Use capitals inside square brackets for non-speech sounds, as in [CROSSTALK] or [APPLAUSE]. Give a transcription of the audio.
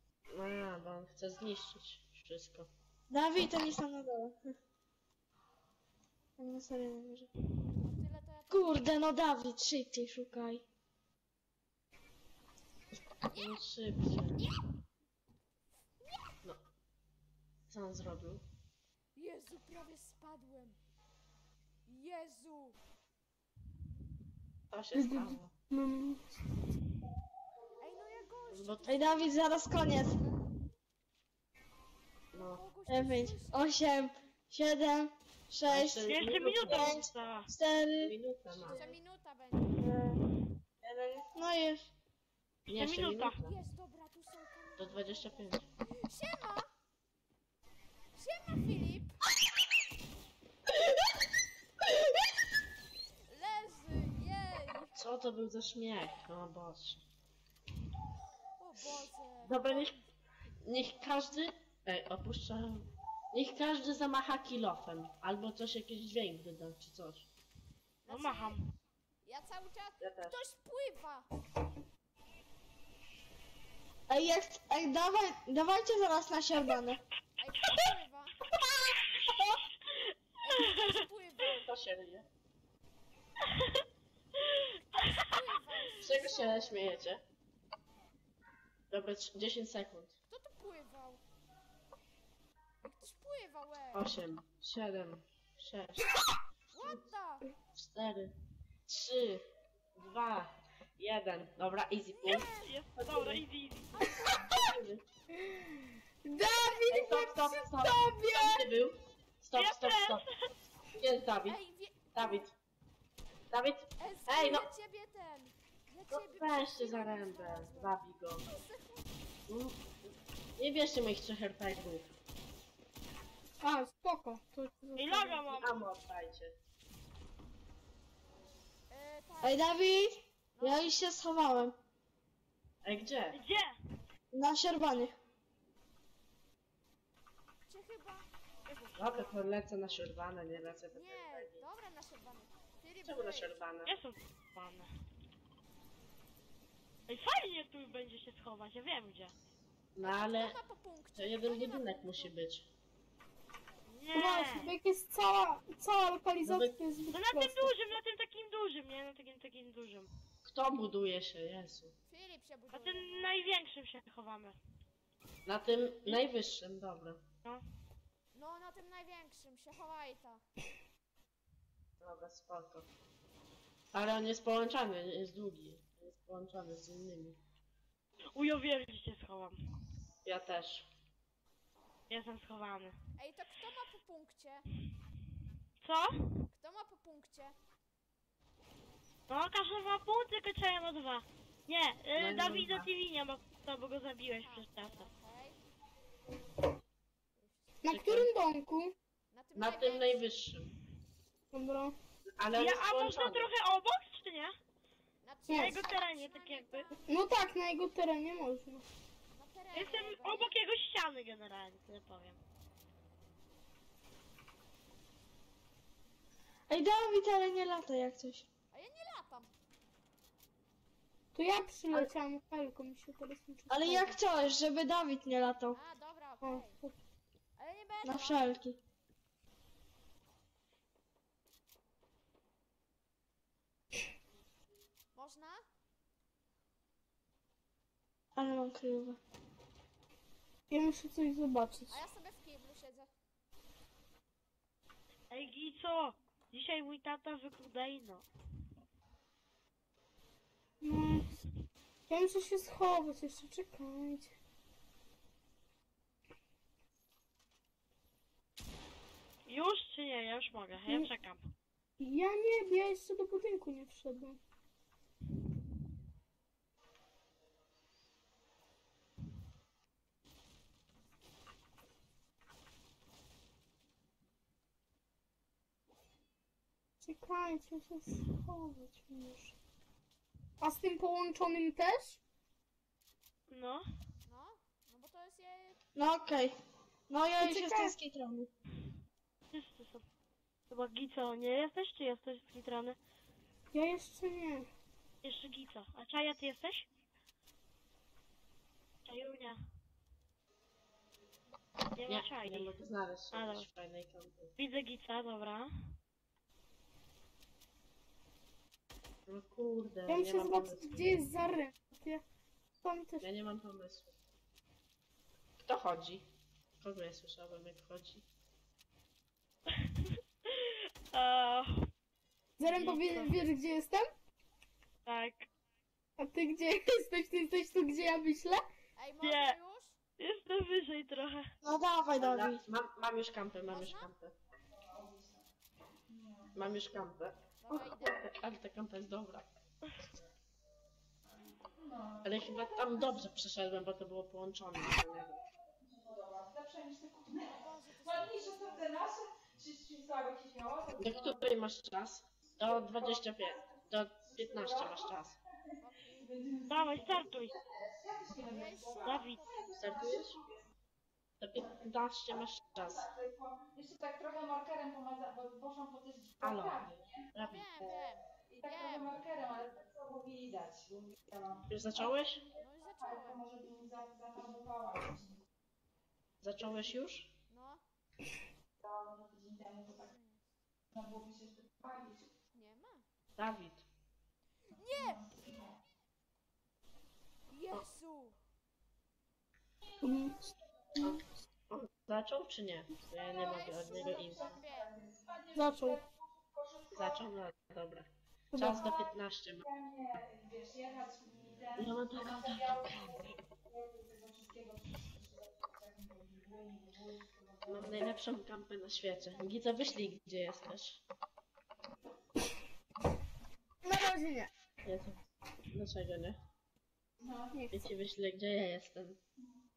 No, bo on chce zniszczyć wszystko. Dawid, on jest tam na dole. Tak na serio nie wierzę. No tyle to ja... Kurde, no Dawid, szybciej szukaj. No szybciej. No. Co on zrobił? Jezu, prawie spadłem. Jezu! Co się stało? Ej, no ja Ej, Dawid, zaraz koniec. no. Kogoś tu 9, słyszę. 8, 7, 6, Jeszcze minutę. minuta Pięć. została. 4, Minuta ma. Jeszcze minuta będzie. 1. No już. Nie, jeszcze minuta. Jest, dobra, tu są kamery. Do 25. Siema! Siema, Filip! Leży, jej! Co to był za śmiech? O Boże. O Boże. Dobra, niech, niech każdy... Ej, opuszcza... Niech każdy zamacha kilofem. Albo coś, jakiś dźwięk wyda, czy coś. No macham. Ja cały czas... Ja też. Ktoś pływa! Ej, jak, ej dawaj, dawajcie zaraz na siorbany. Ej, kto pływa? Ej, ktoś pływa. To się ryje. Pływa. Z czego się śmiejecie? Dobra, trz- 10 sekund. Kto tu pływał? Ej, Ktoś 8, 7, 6, What the? 4, 3, 2, 1. Dobra, easy punkt. Jest, dobra, easy, easy. [LAUGHS] Dawid, Ej, stop, stop, przy stop. tobie! Ty był? Stop, stop, stop. Gdzie jest Dawid? Ej, wie... Dawid. Dawid? Ej, Ej, no. ja ciebie ten. Ja No ciebie weźcie za rębę. Zabij go. Mm. Nie bierzcie moich trzech herpegów. A, spoko. To, to, I laga mam. Amo oddajcie. E, tak. Ej, Dawid! Ja już się schowałem. Ej, gdzie? Gdzie? Na sierbanych. Cię chyba... Dobra, to lecę na sierwane, nie lecę do Nie, dobra, na sierpany. Filip, Czemu na wyjdź. sierwane? Są pane. Ej, fajnie tu będzie się schować, ja wiem gdzie. No ale Kto ma po punkcie? to jeden nie ma budynek musi punkcie? być. No właśnie, Nie. jak jest cała, cała lokalizacja, No to jest No na tym dużym, na tym takim dużym, nie? Na takim takim dużym. Kto buduje się, Jezu? Filip się Na buduje. tym największym się chowamy. Na tym najwyższym, dobra. No, na tym największym się chowaj ta. Dobra, spoko. Ale on jest połączony, jest długi. Jest połączony z innymi. Ujowiernie się schowam. Ja też. Jestem schowany. Ej, to kto ma po punkcie? Co? Kto ma po punkcie? No, każdy ma punkt, tylko trzeba ma dwa. Nie, y, No nie Dawida ma. TV nie ma, to bo go zabiłeś przez czas. Okej. Na którym domku? Na tym Na tym największym. najwyższym. Dobra. Ale Ja, a można trochę obok, czy nie? Na. Na trzecim, jego terenie, tak jakby. No tak, na jego terenie można. Jestem obok jego ściany generalnie, tyle powiem. Ej, Dawid, ale nie lata jak coś. A ja nie latam. To ja przyleciałam helką, mi się teraz nie. Ale jak coś, żeby Dawid nie latał. A, dobra, okej. Ale nie będę. Na wszelki. Można? Ale mam kryjówę. Ja muszę coś zobaczyć. A ja sobie w kiblu siedzę. Ej, Gico! Dzisiaj mój tata wykudejno. No, ja muszę się schować, jeszcze czekajcie. Już czy nie? Ja już mogę, ja Mm. czekam. Ja nie, ja jeszcze do budynku nie wszedłem. Czekajcie, muszę schować już. A z tym połączonym też? No. No, no bo to jest je... No okej. No ja już czekaj. jestem z Kitronu. Wszyscy są. Chyba Gico, nie jesteś, czy jesteś skitrany? Ja jeszcze nie. Jeszcze Gico. A Czaja, ty jesteś? Czajunia. Nie ma Nie, Czaj. nie mogę znaleźć A, jakiejś dobra. fajnej. Widzę Gica, dobra. No kurde, Ja nie muszę mam zobaczyć, pomysłu. gdzie jest. Tam też. Ja nie mam pomysłu. Kto chodzi? Kogo ja słyszałem jak chodzi? [LAUGHS] Eee, Zaręba, wie, wiesz gdzie jestem? tak. A ty gdzie [LAUGHS] jesteś? Ty jesteś tu, gdzie ja myślę? Ej, Nie. już? Jestem wyżej trochę. No dawaj, Dobra, Dawid. mam, mam już kampę, mam już kampę. Mam już kampę. Dobra, idę. Ale ta kampa jest dobra. Ale chyba tam dobrze przeszedłem, bo to było połączone. do niego. Ładniejsze są te nasze, czy? Do której masz czas? Do 25. Do 15 masz czas. Dawaj, startuj. Dawid. Startujesz? Do 15 masz czas. Jeszcze tak trochę markerem bo poszłam po też Halo. prawie, nie? Wiem, wiem. I tak trochę markerem, ale tak słabo widać. bo Już zacząłeś? No i Tak, to zacząłem. może bym za- zafarbowała. Zacząłeś już? To może tydzień temu, to tak można byłoby się jeszcze pobawić. Nie ma. Dawid. Nie! Jezu! On zaczął czy nie? Bo ja nie mogę od niego info. Zaczął. Zaczął? No dobra. Chyba. Czas do 15 ma. I ten... No taką taką. tego wszystkiego, Mam najlepszą kampę na świecie. Giza, wyślij gdzie jesteś. Na razie nie. Jezu. Dlaczego nie? No, Nie Ja chcę. ci wyślę gdzie ja jestem.